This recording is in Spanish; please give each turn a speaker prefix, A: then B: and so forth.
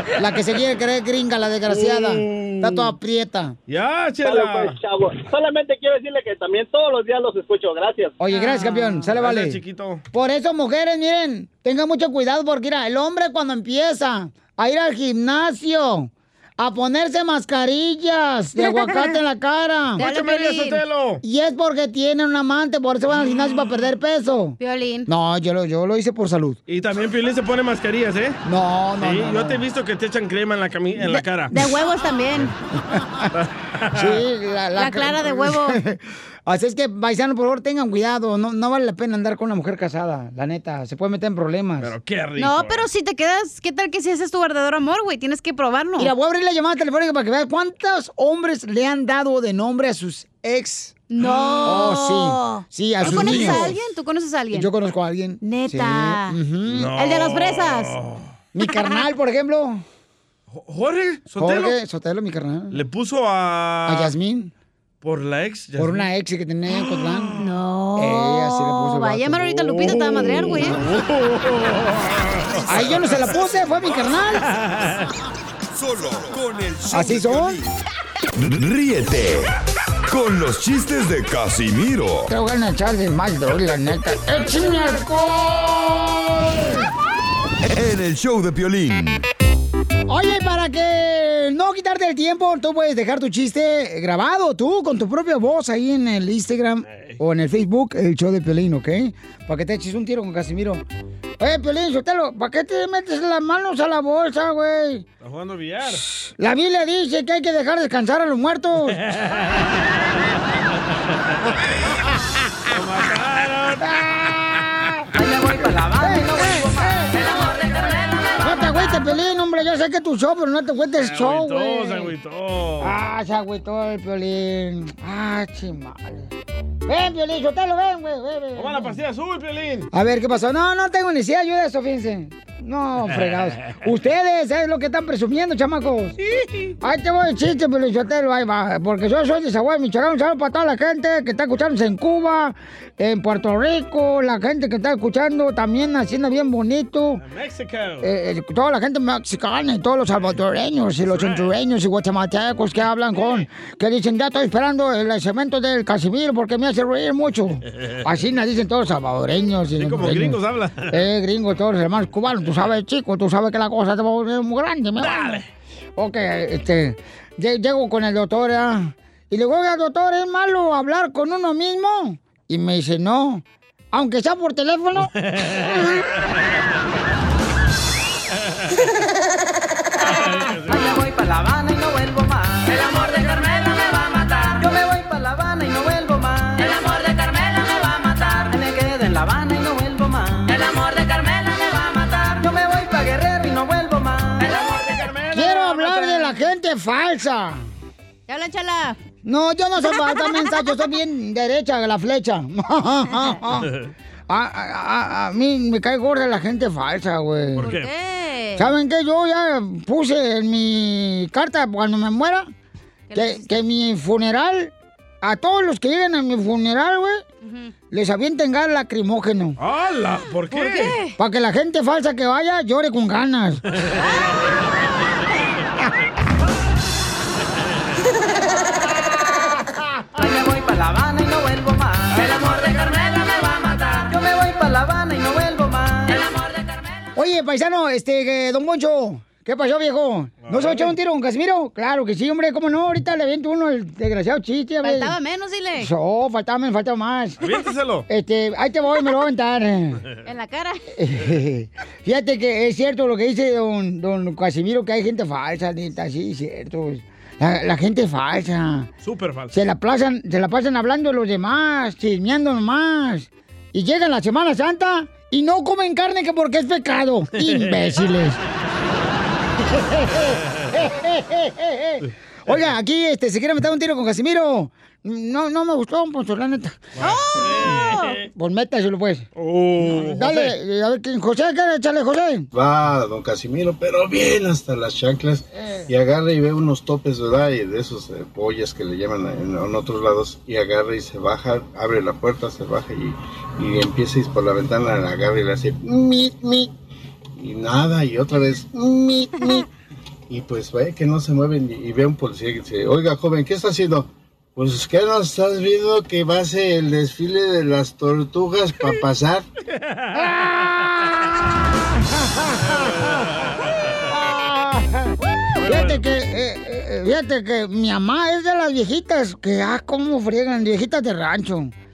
A: la que se quiere creer gringa, la desgraciada. Está
B: Mm.
A: toda prieta.
B: Ya,
C: Dale,
B: chela.
C: pues, chavo. Solamente quiero decirle que también todos los días los escucho. Gracias.
A: Oye, gracias, campeón. Sale,
B: Gracias,
A: vale.
B: chiquito.
A: Por eso, mujeres, miren, tengan mucho cuidado porque, mira, el hombre cuando empieza a ir al gimnasio, a ponerse mascarillas de aguacate en la cara.
D: Dale,
B: Échame el
D: Piolín.
B: Sotelo.
A: Y es porque tienen un amante, por eso van al gimnasio para perder peso.
D: Piolín.
A: No, yo lo, yo lo hice por salud.
B: Y también Piolín se pone mascarillas, ¿eh?
A: No, no,
B: Sí,
A: no,
B: yo
A: no.
B: te he visto que te echan crema en la, cami- en la cara.
D: De huevos también.
A: Sí, la,
D: La clara de huevo.
A: Así es que, paisano, por favor, tengan cuidado. No, no vale la pena andar con una mujer casada, la neta. Se puede meter en problemas.
B: Pero qué rico.
D: No, pero si te quedas, ¿qué tal que si ese es tu verdadero amor, güey? Tienes que probarlo.
A: Mira, voy a abrir la llamada telefónica para que veas cuántos hombres le han dado de nombre a sus ex.
D: no.
A: Oh, sí. Sí, a
D: ¿Tú
A: sus
D: conoces
A: niños.
D: a alguien? ¿Tú conoces a alguien?
A: Yo conozco a alguien.
D: Neta.
A: Sí, ujú.
B: No.
D: El de las fresas.
B: Oh.
A: Mi carnal, por ejemplo.
B: Jorge Sotelo
A: Jorge Sotelo, mi carnal.
B: le puso
A: A
B: a...
A: Yasmín,
B: por la ex.
A: por una ex que tenía en Cotlán.
D: No.
A: Ella sí le puso el
D: Va a
A: vato.
D: llamar ahorita a Lupita, te va a madrear,
A: ¿eh?
D: güey.
A: Ahí yo no se la puse, fue mi carnal.
E: Solo con el show
A: Así
E: de
A: son.
E: Piolín. Ríete con los chistes de Casimiro
A: Tengo ganas de echar de mal, doy, la neta. ¡Échame alcohol!
E: en el show de Piolín.
A: Oye, para que al no quitarte el tiempo, tú puedes dejar tu chiste grabado tú con tu propia voz ahí en el Instagram o en el Facebook, el show de Piolín, ¿ok? Para que te eches un tiro con Casimiro. Oye, Piolín, Sotelo, ¿para qué te metes las manos a la bolsa, güey?
B: ¿Estás jugando billar?
A: La Biblia dice que hay que dejar descansar a los muertos. No te agüites, Piolín, hombre. Yo sé que tu show, pero no te agüites el show, güey.
B: Se agüitó.
A: Ah, se agüitó el Piolín. Ah, chimal. Ven, Piolín, Sotelo, ven, güey. Ven, ven,
B: Toma la
A: ven.
B: pastilla azul, Piolín.
A: A ver, ¿qué pasó? No, no tengo ni siquiera ayuda de eso, fíjense. No, fregados. Ustedes es lo que están presumiendo, chamacos. Ahí te voy el chiste, Pelichotelo, ahí va. Porque yo soy de Zaguay, Michoacán. Un saludo para toda la gente que está escuchándose en Cuba, en Puerto Rico, la gente que está escuchando también haciendo bien bonito.
B: México.
A: Eh, eh, toda la gente mexicana y todos los salvadoreños y los hondureños y guatemaltecos que hablan con, que dicen, ya estoy esperando el segmento del Casimiro porque me hace reír mucho. Así nos dicen todos los salvadoreños. Y
B: Sí, como
A: hondureños.
B: gringos hablan.
A: Eh, gringos, todos los hermanos cubanos. Tú sabes, chico, tú sabes que la cosa te va a volver muy grande. mi hermano. Ok, este, lle- llego con el doctor ¿ah? y le digo, oiga, doctor, ¿es malo hablar con uno mismo? Y me dice, no, aunque sea por teléfono.
F: para La Habana y no vuelvo más. El amor de Carmela me va a matar. Yo me voy para La Habana y no vuelvo más. El amor de Carmela me va a matar. Me quedo en La Habana y no vuelvo más. El amor de Carmela me va a matar. Yo me voy para Guerrero y no vuelvo más. El amor de Carmela.
A: Quiero hablar de la gente falsa.
D: Chala, chala.
A: No, yo no soy falsa, mensa, yo soy bien derecha de la flecha. Ah,
F: Ah.
A: a, ah, a- a- a mí me cae gorda la gente falsa, güey.
F: ¿Por qué?
A: ¿Saben qué? Yo ya puse en mi carta cuando me muera que, que mi funeral, a todos los que lleguen a mi funeral, güey, les avienten gas lacrimógeno.
B: ¡Hala! ¿Por qué?
A: Para que la gente falsa que vaya llore con ganas.
F: Hoy me voy para La Habana y no vuelvo más. El amor de Carmela me va a matar. Yo me voy para La Habana y no vuelvo más. El amor de
A: Oye, paisano, este, eh, don Moncho, ¿qué pasó, viejo? ¿No se va a echar un tiro con Casimiro? Claro que sí, hombre, ¿cómo no? Ahorita le aviento uno el desgraciado chiste. a ver.
D: Faltaba menos, dile.
A: No, faltaba menos, faltaba más.
B: Aviénteselo.
A: Este, ahí te voy, me lo voy a aventar. eh.
D: En la cara.
A: Fíjate que es cierto lo que dice don, don Casimiro, que hay gente falsa, neta, sí, es cierto. La, la gente es falsa.
B: Súper falso.
A: Se la, pasan, se la pasan hablando de los demás, chismeando nomás. Y llegan la Semana Santa y no comen carne que porque es pecado. Imbéciles. Oiga, aquí este, se quiere meter un tiro con Casimiro. No, no me gustó, pues, la neta. Pues métaselo, pues. Dale, eh, a ver, ¿quién? José, ¿qué? Échale, José.
G: va don Casimiro, pero bien hasta las chanclas y agarra y ve unos topes, ¿verdad? Y de esos eh, pollas que le llaman en, en otros lados y agarra y se baja, abre la puerta, se baja y, y empieza a ir por la ventana, la agarra y le hace mi, mi, y nada, y otra vez mi, mi, y pues ve que no se mueven y, y ve a un policía que dice, oiga joven, ¿qué está haciendo? Pues que no estás viendo que va a ser el desfile de las tortugas para pasar.
A: Fíjate que, eh, eh, fíjate que mi mamá es de las viejitas que, ah, cómo friegan, viejitas de rancho.